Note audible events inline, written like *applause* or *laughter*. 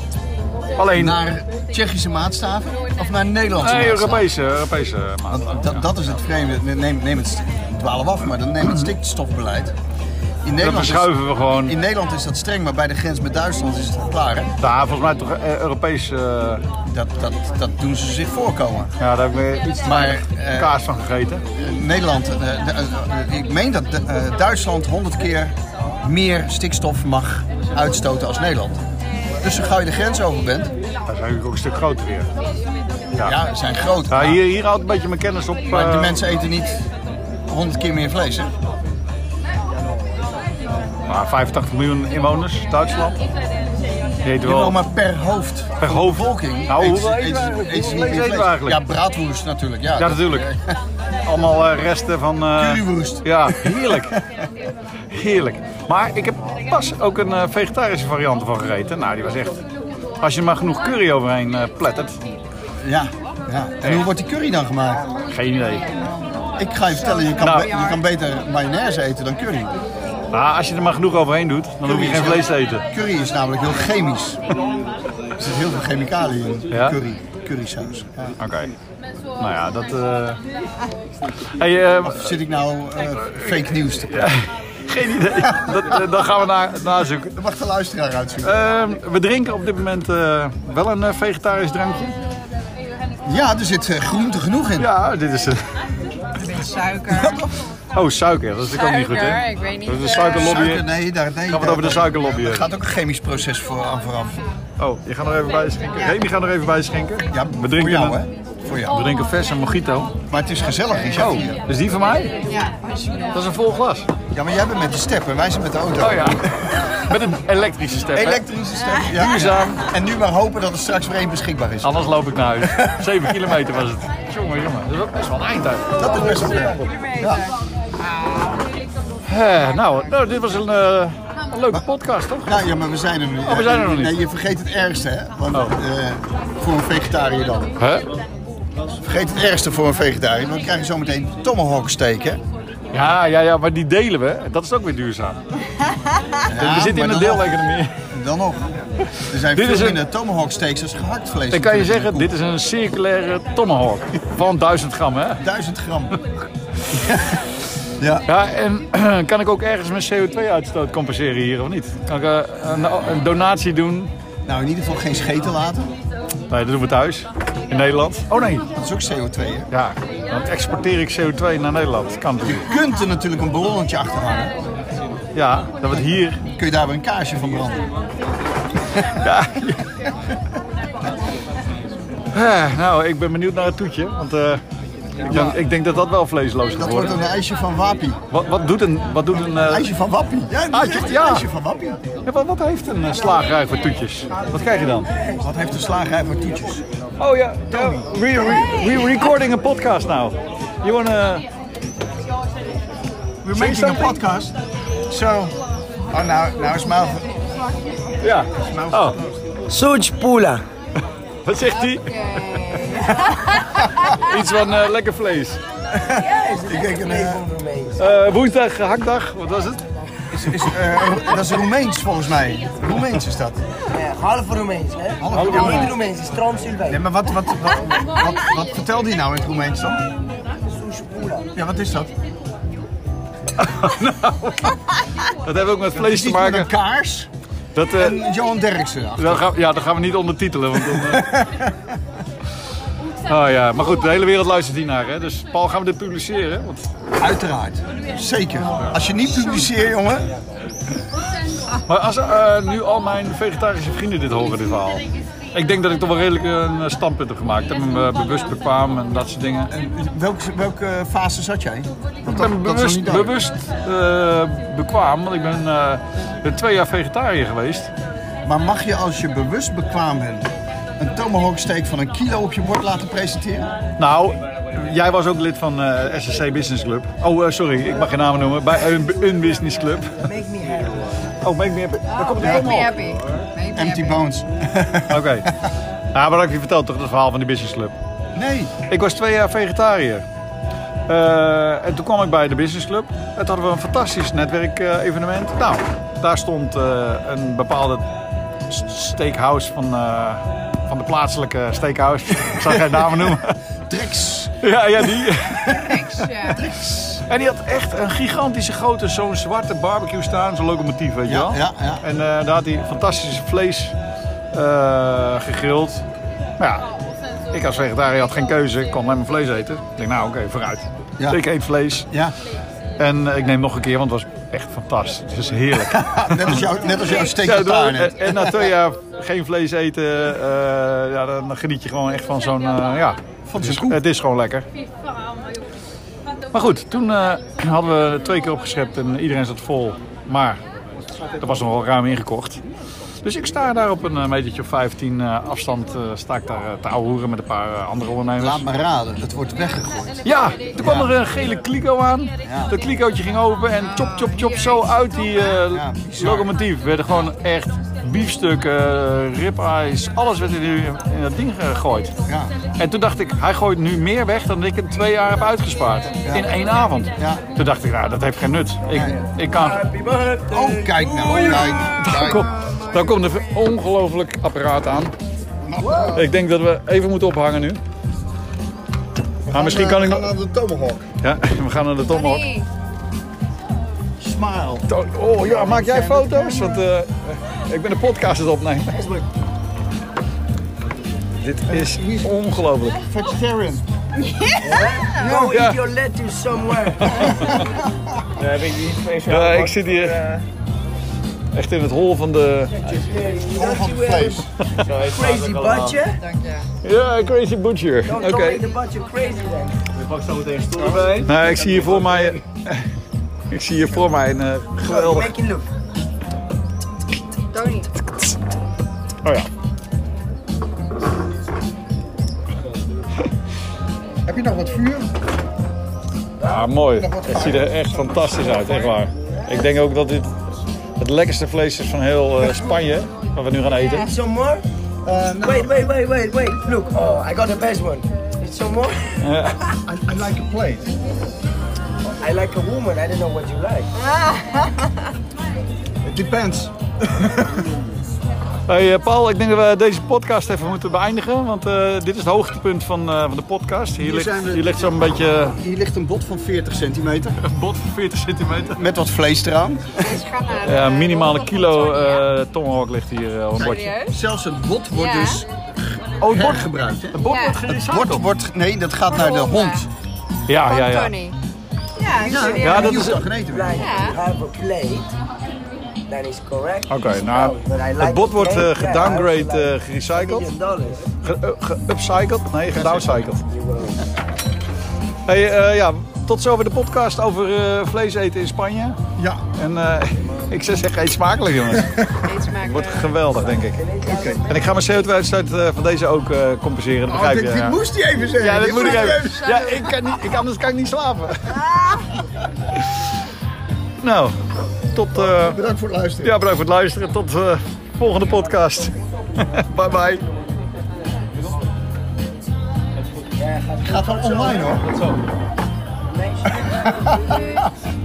alleen Naar Tsjechische maatstaven of naar Nederlandse nee, maatstaven? Europese, Europese maat. Want dat, dat is het vreemde. Neem, neem het, st- ik dwaal af, maar dan neem *clears throat* het stikstofbeleid. In Dat Nederland, is, verschuiven we gewoon. in Nederland is dat streng, maar bij de grens met Duitsland is het klaar. Hè? Daar, volgens mij toch eh, Europees. eh, Dat, dat, dat doen ze zich voorkomen. ja, daar heb ik weer iets Maar te- eh, kaas van gegeten. Nederland, eh, de- eh, ik meen dat eh, Duitsland 100 keer meer stikstof mag uitstoten als Nederland. Dus zo gauw je de grens over bent, Daar zijn we ook een stuk groter weer. ja, ze zijn groot. Ja, maar- hier, hier houdt een beetje mijn kennis op. Maar de eh, mensen eten niet 100 keer meer vlees, hè? maar 85 miljoen inwoners, Duitsland. Die eten Jawel, wel. maar per hoofd. Per hoofd. Bevolking. Nou, eten hoeveel ze- eten we eten ze- eigenlijk? eten ze Hoeveel niet meer eten we vlees. eigenlijk? Ja, braadwoest natuurlijk. Ja, Ja, *laughs* natuurlijk. Allemaal eh, resten van... eh, Currywoest. Ja, heerlijk. Heerlijk. Maar ik heb pas ook een eh, vegetarische variant ervan gegeten. Nou, die was echt... Als je er maar genoeg curry overheen eh plettert. Ja, ja. En hoe wordt die curry dan gemaakt? Geen idee. Ik ga je vertellen, je kan, Nou. be- je kan beter mayonaise eten dan curry. Nou, als je er maar genoeg overheen doet, dan hoef je geen vlees te eten. Curry is namelijk heel chemisch. er zit heel veel chemicaliën in Ja? curry. Currysaus. Ja. Oké. Nou ja, dat... eh, Hey, eh, *laughs* Of Zit ik nou eh, fake nieuws te praten? geen idee. Dat, eh, dat gaan we na, nazoeken. Dat mag de luisteraar uitzoeken. Ehm, we drinken op dit moment eh, wel een eh, vegetarisch drankje. Ja, er zit eh, groente genoeg in. Ja, dit is... eh, Met suiker. *laughs* Oh, suiker. Dat is natuurlijk ook niet goed, Suiker, hè? ik weet niet, Dat is de eh, suikerlobby. Suiker, nee, daar, nee, Gaan we het over de suikerlobby Er hebben? gaat ook een chemisch proces voor, aan vooraf. Oh, je gaat er even bij schenken. Remy gaat er even bij schenken. Ja, we voor drinken jou, een, hè? Voor We jou. drinken vers en mojito. Maar het is gezellig, Richard. Oh, hier. is die van mij? Ja, alsjeblieft. Dat is een vol glas. Ja, maar jij bent met de step en wij zijn met de auto. Oh ja. *laughs* Met een elektrische step. hè? Elektrische step. Ja, Duurzaam. ja. En nu maar hopen dat er straks weer één beschikbaar is. Anders loop ik naar *laughs* huis. 7 kilometer was het. Jongen, jongen. Dat is ook best wel een eind uit. Dat is best wel ver. Eh, nou, nou, dit was een, eh, een leuke podcast, toch? Nou ja, maar we zijn er nu. Oh, we zijn er nog niet. Nee, je vergeet het ergste, hè? Want, Oh. eh, voor een vegetariër dan. Hè? Vergeet het ergste voor een vegetariër. Want dan krijg je zometeen tomahawk steak, hè? Ja, ja, ja, maar die delen we. Dat is ook weer *laughs* duurzaam. we zitten in maar een dan- deeleconomie. Dan nog. Er zijn Dit veel is een- minder tomahawk steaks als gehakt vlees. Dan kan je natuurlijk in zeggen, een dit is een circulaire tomahawk. Van 1000 gram, hè? koek. 1000 gram. *laughs* ja. Ja, en *clears throat* kan ik ook ergens mijn CO2-uitstoot compenseren hier of niet? Kan ik eh, een, een donatie doen? Nou, in ieder geval geen scheten laten. Nee, dat doen we thuis. In Nederland. Oh nee. Dat is ook CO2, hè? Ja, dan exporteer ik CO2 naar Nederland. Kan natuurlijk. Je kunt er natuurlijk een ballonnetje achter hangen. Ja, dat wordt hier. Kun je daar weer een kaarsje van branden? Eh, nou, ik ben benieuwd naar het toetje. Want eh, ik, denk, ik denk dat dat wel vleesloos gaat Dat wordt worden. een ijsje van Wapi. Wat, wat doet een. Wat, doet een eh, Ijsje van Wappie. Ja, dat is echt een ja. ijsje van Wappie. ja, wat, wat heeft een eh, slagerij voor toetjes? Wat krijg je dan? Wat heeft de slagerij voor toetjes? Oh ja, ja, we, we, we recording a podcast now. You wanna. We're making a podcast. So, oh, nou, nou is maar... Ja. Oh, Suj Pula. *laughs* wat zegt *laughs* hij? Iets van eh, lekker vlees. Ik denk een... eh, Eh, woensdag, hakdag, wat was het? is, is, eh, dat is Roemeens volgens mij. Roemeens is dat. Half Roemeens, hè? Half Roemeens. Niet Roemeens, het is Transylvijn. Nee, maar wat, wat, wat, wat, wat vertelde hij nou in het Roemeens dan? Suj Pula. Ja, wat is dat? Het Dat heeft ook met vlees is te iets met een maken. kaars Dat, eh, en Johan Derksen. erachter. dat gaan, we- ja, dat gaan we niet ondertitelen. Want dan, eh. *laughs* Oh ja, maar goed, de hele wereld luistert hiernaar. Hè? Dus Paul, gaan we dit publiceren? Want Uiteraard. Zeker. Als je niet publiceert, jongen. Maar als eh, nu al mijn vegetarische vrienden dit horen, dit verhaal. Ik denk dat ik toch wel redelijk een eh, standpunt heb gemaakt. Ik ben me eh, bewust bekwaam en dat soort dingen. eh, Welke, welke fase zat jij? Ik Want ben dat is nog bewust, niet duidelijk. bewust eh, bekwaam, want ik ben, eh, ben twee jaar vegetariër geweest. Maar mag je als je bewust bekwaam bent een tomahawksteak van een kilo op je bord laten presenteren? Nou, jij was ook lid van eh SSC Business Club. Oh, eh, sorry, ik mag geen namen noemen. Bij een, een business club. Make me happy. Oh, ben ik meer... Daar komt het Make me helemaal op. happy. Make me Empty happy. bones. Oké. Ja, maar dat heb ik je verteld toch, dat verhaal van die business club. Nee. Ik was twee jaar vegetariër. Eh, en toen kwam ik bij de Business Club. En toen hadden we een fantastisch netwerkevenement. Nou, daar stond eh, een bepaalde s- steakhouse van, eh, van de plaatselijke steakhouse. Ik zal geen namen noemen. Drex. ja, ja, *laughs* die. Niks, ja. En die had echt een gigantische grote, zo'n zwarte barbecue staan. Zo'n locomotief, weet je Ja, wel. ja, ja. En eh, daar had hij fantastische vlees eh, gegrild. Nou ja, ik als vegetariër had geen keuze. Ik kon alleen maar vlees eten. Ik denk, nou oké, vooruit. Ja. Ik eet vlees. Ja, En eh, ik neem nog een keer, want het was echt fantastisch. Het is heerlijk. Ah, net als, jou, net als jouw steak Ja, dat daar en, net. en na twee jaar geen vlees eten, eh, ja, dan geniet je gewoon echt van zo'n... eh, ja, Van het zijn is, koek. het is gewoon lekker. Maar goed, toen eh, hadden we twee keer opgeschept en iedereen zat vol. Maar er was nog wel ruim ingekocht. Dus ik sta daar op een eh, metertje of 15 eh, afstand eh, sta ik daar eh, te ouwehoeren met een paar eh, andere ondernemers. Laat maar raden, het wordt weggegooid. Ja, toen kwam er een gele kliko aan. Dat klikootje ging open en chop, chop, chop, zo uit die eh, Ja, bizar. locomotief. werden gewoon echt biefstukken, ribeyes, alles werd in, die- in dat ding gegooid. Ja. En toen dacht ik, hij gooit nu meer weg dan ik in twee jaar heb uitgespaard. In één avond. Ja. Toen dacht ik, nou, dat heeft geen nut. Ik, ik kan... Oh, kijk nou, kijk. Daar, kijk. kom- daar komt een ongelooflijk apparaat aan. Ik denk dat we even moeten ophangen nu. Maar misschien kan ik nog... Aan de tomahawk. Ja, *laughs* we gaan naar de tomhok. Nee. Smile. To- Oh ja, maak jij foto's? Want eh, ik ben de podcast aan het opnemen. Dit is ongelooflijk. Vegetarian. Ja. No, eat your lettuce somewhere. Daar heb ik niet speciaal. Ja, ik zit hier echt in het hol van de... Gewoon van het vlees. Crazy badje. Dank je. Ja, Crazy Butcher. Oké. Don't make the badje crazy then. Ik pak zo meteen stoel erbij. Nou, ik zie hier voor mij... *laughs* Ik zie hier voor mij een eh, geweldig... Make it look. Tony. Oh ja. Heb je nog wat vuur? Ja, Ah, mooi. Het ziet er echt fantastisch uit, echt waar. Ik denk ook dat dit het lekkerste vlees is van heel eh, Spanje, wat we nu gaan eten. Some more? Wait, wait, wait, wait, wait. Look, oh, I got the best one. It's some more? I, I like a plate. I like a woman. I don't know what you like. It depends. Hey eh, Paul, ik denk dat we deze podcast even moeten beëindigen, want eh, dit is het hoogtepunt van, eh, van de podcast. Hier, zijn ligt, we. hier ligt zo'n beetje Hier ligt een bot van 40 centimeter. een bot van 40 centimeter. Met wat vlees eraan. Dus ga naar de- Ja, minimaal een kilo Tony, ja. eh tomahawk ligt hier eh, op een bordje. Serieus? Zelfs het bot wordt Ja. dus Oh, het bord, hergebruikt. hè? het bord Ja. wordt gerecycled. Bord wordt, nee, dat gaat naar de hond. Ja, Van ja, ja. Tony. Ja, serieus. Nou, Ja, dat Die is... hoeft dan Oké, geen eten meer. Like, Yeah. you have a plate. That is correct. nou, het bot wordt eh, gedowngraded, eh, gerecycled. Million dollars. Ge- eh, Geupcycled? Nee, gedowncycled. Hey, eh, ja, tot zover de podcast over eh, vlees eten in Spanje. Ja, En eh, *laughs* ik zou zeggen, eet smakelijk jongens. Iets maken. Wordt geweldig, denk ik. En ik ga mijn CO2-uitstoot eh, van deze ook eh, compenseren, dat begrijp je. dit, dit ja. moest hij even zeggen. eh, Ja, dat Dit moet ik moest hij even. Ja, ik kan niet, ik, anders kan ik niet slapen. *laughs* Nou, tot... eh, Bedankt voor het luisteren. ja, bedankt voor het luisteren. Tot de volgende podcast. *laughs* bye bye. Gaat wel online hoor.